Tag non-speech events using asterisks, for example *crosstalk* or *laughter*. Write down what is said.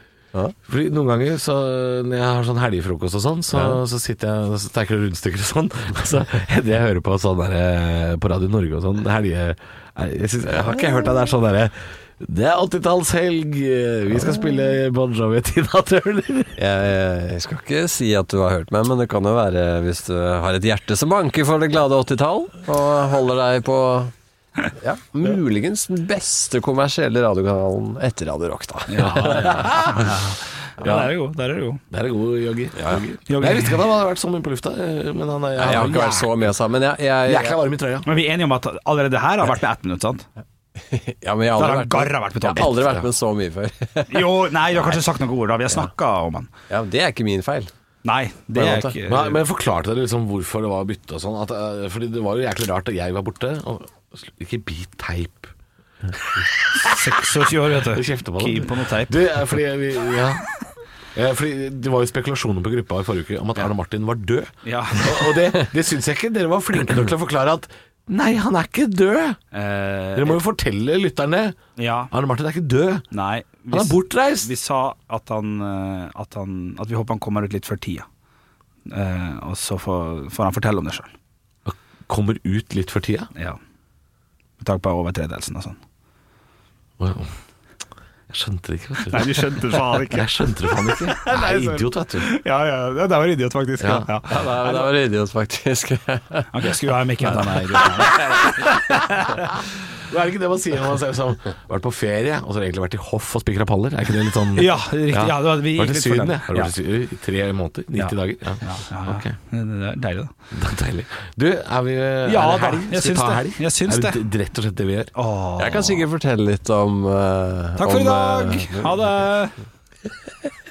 fordi Noen ganger så, når jeg har sånn helgefrokost og sånn, så, så sitter jeg og så tenker jeg rundstykker og sånn. *laughs* Og så hender jeg hører på sånn der, eh, på Radio Norge og sånn. Helge, jeg, synes, jeg har ikke hørt deg der sånn derre Det er 80-tallshelg, eh, vi skal spille Bon Jovi og Tina Turner. Jeg, jeg skal ikke si at du har hørt meg, men det kan jo være hvis du har et hjerte som banker for det glade 80-tall, og holder deg på ja, muligens den beste kommersielle radiokanalen etter Radio Rock, da. Ja, der er det god. Der er det god. Det er en god Jørgi. Jørgi. Jørgi. Jeg visste ikke at han hadde vært så mye på lufta, eh, men han er Jeg har ikke vært så med, sa men jeg, jeg, jækla varm i trøya. Men vi er enige om at allerede her har vært med ett minutt, sant? Ja, men jeg har Der har aldri vært Garra vært på med, jeg toppen. har aldri vært med så mye før. *laughs* Jo, nei, du har kanskje sagt noen ord, da. Vi har snakka om han. Ja, men Det er ikke min feil. Nei, det er På en måte. ikke Men, men jeg forklarte dere liksom hvorfor det var bytte og sånn? At, eh, fordi det var jo jæklig rart at jeg var borte. Og, sl- ikke bit teip. 26 år, vet Jeg du. kjefter på det. Keen på noe teip. Du, eh, fordi, vi, ja. Eh, fordi Det var jo spekulasjoner på gruppa i forrige uke om at Arne Martin var død. Ja. Og, og det, det syns jeg ikke dere var flinke nok til å forklare at Nei, han er ikke død! Dere Eh, må jo fortelle lytterne. ja. Arne Martin er ikke død. Nei. Han er hvis- bortreist! Vi sa at han, eh, at han At vi håper han kommer ut litt før tida. Eh, og så får, får han fortelle om det sjøl. Kommer ut litt for tida. Ja. Med tanke på overtredelsen og sånn. Wow. Jeg skjønte det ikke, vet du. du skjønte faen Jeg skjønte det faen ikke. Jeg er idiot, vet du. *laughs* Ja, ja, det var idiot, faktisk. Ja. Ja, da, da var det idiot, *laughs* faktisk. Ok, skru av mikken. da, nei, idiot. Det er ikke det man sier når man ser ut som vært på ferie, og så har egentlig vært i hoff og spikra paller. Er ikke det litt sånn *laughs* Ja, riktig. Ja, det var- vi gikk Vært i litt for Syden, den. jeg. Har du vært i Syden i tre måneder? 90 Ja. dager? Ja. Ja, ja. Ok. Det er deilig, da. Det er deilig. Du, er vi er Ja, det da, helg? jeg Skal vi syns ta det. helg? Jeg syns er det. d- rett og slett det vi gjør? Åh. Jeg kan sikkert fortelle litt om eh, Takk for i om, dag! eh, Ha det!